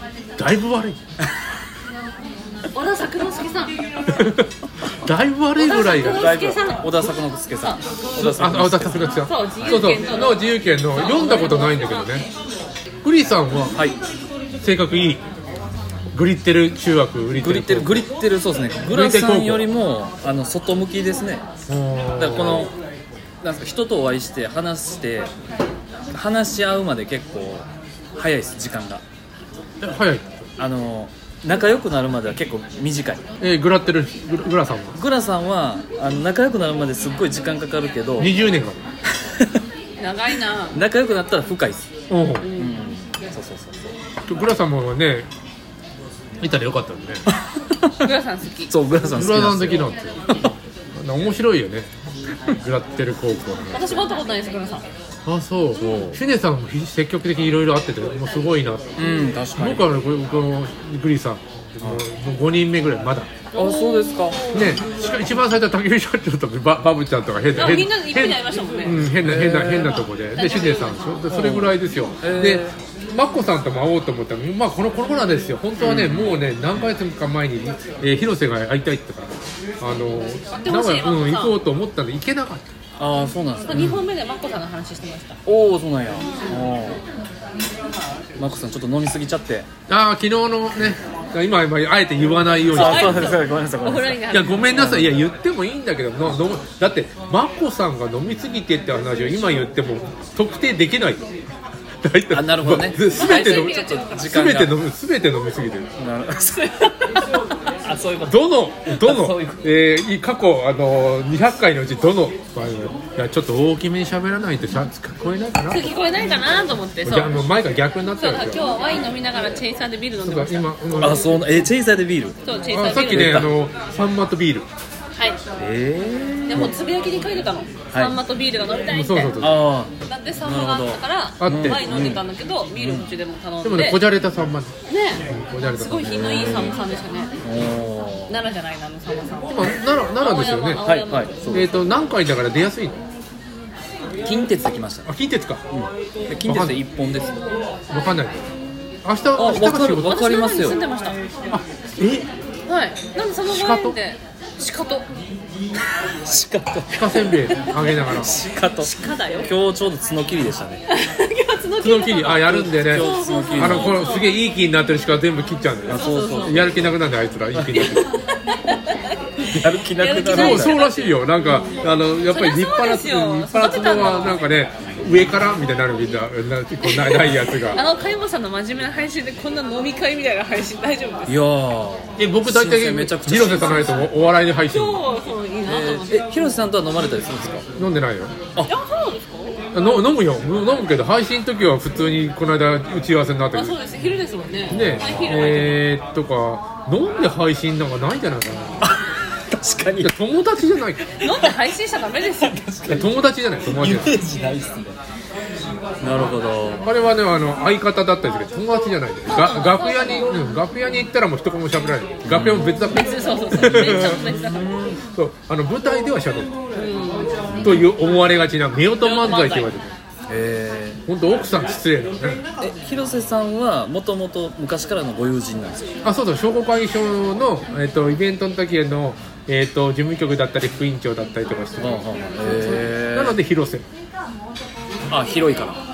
だいぶ 悪い小田作之助さんだいぶ悪いぐらいが小田作之助さん小田作之助さん小田あ、作あ、之私が来た。そう自由そう研そのうの自由研の読んだことないんだけどね。グリさんははい性格いい。グリってる中学グリってる。グリってるグリってるそうですねグラさんよりもあの外向きですねだからこのなんすか人とお会いして話して話し合うまで結構早いです時間がえ早い。あの仲良くなるまでは結構短いえーグラってるグラグラさんはグラさんはあの仲良くなるまですっごい時間かかるけど 20年か。長いな仲良くなったら深いです、おうん、そうそうそうそグラさんもね、いたらよかったんでね。グ ラさん好きうそうグラさん好きグラさなんんで好すきよなんですよ。なん か面白いよね。グラってる高校はね。私も会ったことないですグラさんあ、そう。シュネさんもひ積極的にいろいろ会ってて、もうすごいなって。うん確かに僕はね、これこのグリさん、もう5人目ぐらいまだ。あそうですかね、しか一番最初は竹内社長とババブちゃんとか変なあ変みんななでいっぺんに会いましたもんねうん、変な変な変なとこででシュネさんでしょでそれぐらいですよ、ーでマッコさんとも会おうと思ったら、まあ、このこの頃なんですよ本当はね、もうね何ヶ月か前に、えー広瀬が会いたいって言ったからあのてほしい名古屋うん、マ行ッコさんこうと思ったんで行けなかったああそうなんですこかれ二本目でマッコさんの話してましたおおそうなんやおーマックスさんちょっと飲みすぎちゃ ってああ昨日のね今今あえて言わないようにあいそうですそうですごめんなさいごおめんな風呂さいになるやごめんなさいいや言ってもいいんだけどののだってマコさんが飲みすぎてって話を今言っても特定できない大体あなるほどね 全て飲みちょっと時間が全て飲み全て飲みすぎてるなるあそういうことどのどあそのういうことえーい過去あの200回のうちどのまあいやちょっと大きめに喋らないとさ聞こえないかな聞こえないかなと思ってそじゃあうもう前が逆になっそたうんだで今す日よはワイン飲みながらチェイサーでビール飲んでまだしから今今あそうなえチェイサーでビールたそうチェイサあさっーきビねールあのサンマとビールはえいでもつぶやきに書いてたのサンマとビールが飲みたいってそうそうそうえああだってサンマがあったからなるほどワイン飲んでたんだけどビールのうちでも頼でんでもねこじゃれたサンマこねじゃれたすサンマごい品のいいサンマさんでしたねお奈良じゃないなあのサンマさん今奈良奈良ですよね青山はいはいそうえっと何回だから出やすいの近鉄で来ましたあ近鉄かで近鉄で一本ですわかんない明日明わ日かるが仕事わかりますよ私奈良に住んでましたあえはいなんでそのワインで鹿としかと鹿せんべいあげながらしかと鹿だよ今日ちょうど角切りでした ね今角角切りあやるんでね今日角切りあのこのすげえいい気になってる鹿全部切っちゃうんだよあそうそうやる気なくなるんだよあいつらいい気になってる やる気なくなそうやるる気なそうらしいよなんかあのやっぱり立派なそ立りゃそうですよ派なツボはなんかね上からみたいになるみんななこうなないやつがあの加山さんの真面目な配信でこんな飲み会みたいな配信大丈夫ですいやーえ僕大体新鮮めちゃくちゃ広瀬さないとおお笑いに配信そうそういいなと思って、え広瀬さんとは飲まれたりするんですか飲んでないよあそうですかあの飲むよ飲むけど配信の時は普通にこの間打ち合わせになったあけどそうです昼ですもんねねはい昼えー、とか飲んで配信なんかないんじゃないかな確かいにや友達じゃないい飲んで配信しちゃダメです よや友達じゃない友達じゃないジないっすねなるほどあれはねあの相方だったりするけど友達じゃないですが楽屋に、うん、楽屋に行ったらもう一言も喋らない楽屋も別だから別そうそうそうめっちゃ別だそうあの舞台では喋るという思われがちな夫婦漫才って言われてるえ本当奥さん失礼だよねー、え広瀬さんはもともと昔からのご友人なんですかあそうそう商工会議所の、えっとイベントの時の、えっと事務局だったり副委員長だったりとかしてはあはあえなので広瀬ー、あ広いから